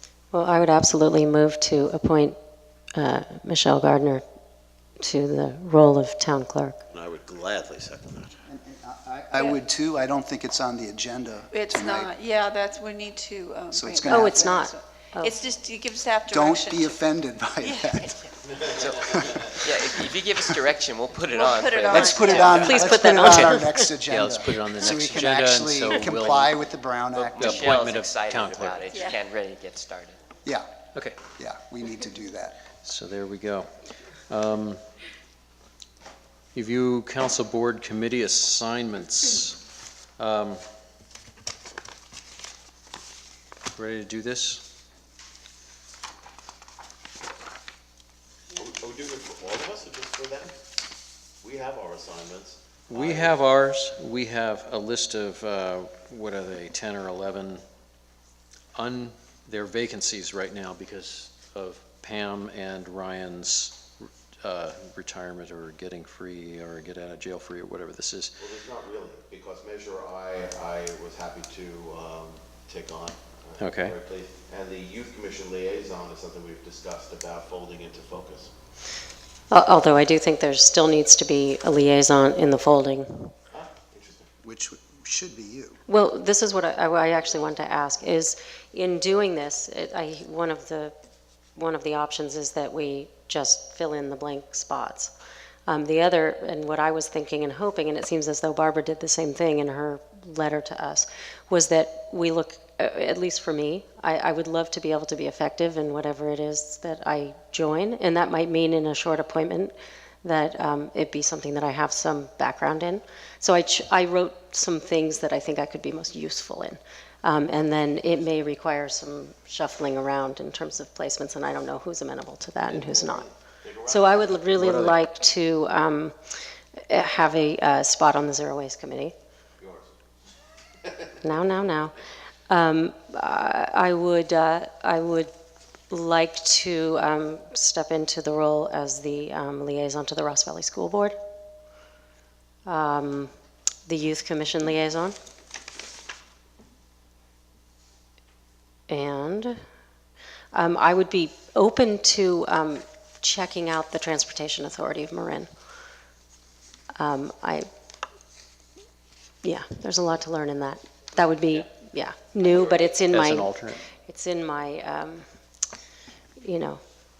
Well, I would absolutely move to appoint uh, Michelle Gardner to the role of town clerk. And I would gladly second that. And- and I- I I would too. I don't think it's on the agenda. It's tonight. not, yeah, that's, we need to. um, So it's bring gonna Oh, it back. it's not. Oh. It's just, you give staff Don't direction. be to- offended by Yeah. that. Yeah, if if you give us direction, we'll put it We'll on. put it for- on. Let's put it Yeah. on, Please let's put put that it on. on our next agenda. Yeah, let's put it on the next agenda, and So we so can we'll- actually comply with the Brown Act. Michelle's appointment of excited town about clerk. it. She Yeah. can't ready to get started. Yeah, Okay, yeah, we need to do that. so there we go. Um, Review council board committee assignments. Um, Ready to do this? Are we doing it for all of us or just for them? We have our assignments. We have ours, we have a list of, uh, what are they, 10 or 11, un, they're vacancies right now because of Pam and Ryan's uh, retirement or getting free or get out of jail free or whatever this is. Well, there's not really, because Measure I, I was happy to um, take on. uh, Okay. directly. And the Youth Commission Liaison is something we've discussed about folding into focus. Al- Although I do think there still needs to be a liaison in the folding. Ah, interesting. Which w- should be you. Well, this is what I, I actually wanted to ask, is in doing this, it- I, one of the, one of the options is that we just fill in the blank spots. Um, The other, and what I was thinking and hoping, and it seems as though Barbara did the same thing in her letter to us, was that we look, uh, at least for me, I, I would love to be able to be effective in whatever it is that I join, and that might mean in a short appointment, that um, it be something that I have some background in. So I, ch- I wrote some things that I think I could be most useful in. Um, and then it may require some shuffling around in terms of placements, and I don't know who's amenable to that and who's not. So I would l- really What are they? like to um, eh, have a uh, spot on the Zero Waste Committee. Yours. Now, now, now. Um, I, I would, uh, I would like to um, step into the role as the um, liaison to the Ross Valley School Board, um, the Youth Commission liaison, and um, I would be open to um, checking out the Transportation Authority of Marin. Um, I, yeah, there's a lot to learn in that. That would be, yeah, new, but it's in my. As an alternate? It's in my, um, you know,